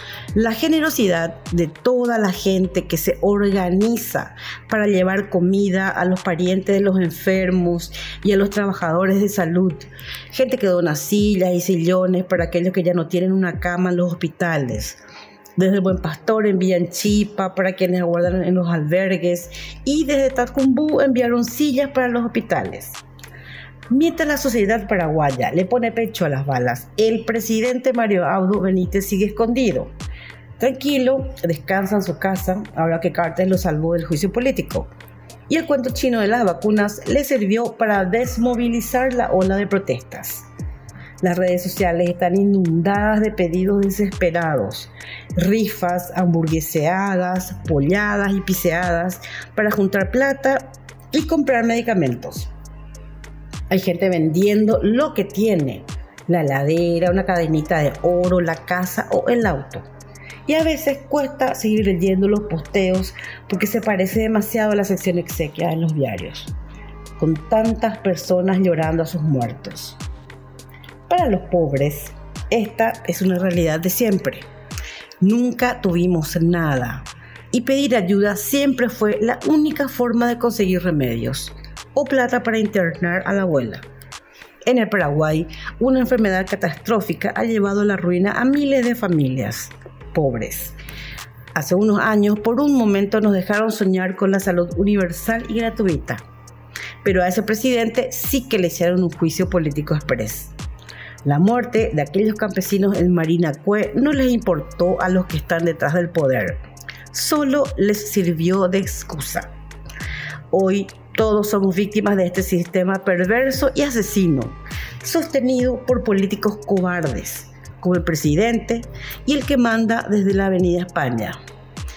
La generosidad de toda la gente que se organiza para llevar comida a los parientes de los enfermos y a los trabajadores de salud. Gente que dona sillas y sillones para aquellos que ya no tienen una cama en los hospitales. Desde el Buen Pastor envían chipa para quienes aguardan en los albergues y desde Tacumbú enviaron sillas para los hospitales. Mientras la sociedad paraguaya le pone pecho a las balas, el presidente Mario Audo Benítez sigue escondido. Tranquilo, descansa en su casa ahora que Carter lo salvó del juicio político. Y el cuento chino de las vacunas le sirvió para desmovilizar la ola de protestas. Las redes sociales están inundadas de pedidos desesperados, rifas hamburgueseadas, polladas y piseadas para juntar plata y comprar medicamentos. Hay gente vendiendo lo que tiene, la heladera, una cadenita de oro, la casa o el auto y a veces cuesta seguir leyendo los posteos porque se parece demasiado a la sección exequia en los diarios, con tantas personas llorando a sus muertos. Para los pobres, esta es una realidad de siempre. Nunca tuvimos nada y pedir ayuda siempre fue la única forma de conseguir remedios o plata para internar a la abuela. En el Paraguay, una enfermedad catastrófica ha llevado a la ruina a miles de familias pobres. Hace unos años, por un momento, nos dejaron soñar con la salud universal y gratuita. Pero a ese presidente sí que le hicieron un juicio político express. La muerte de aquellos campesinos en Marinacue no les importó a los que están detrás del poder. Solo les sirvió de excusa. Hoy todos somos víctimas de este sistema perverso y asesino, sostenido por políticos cobardes como el presidente y el que manda desde la Avenida España.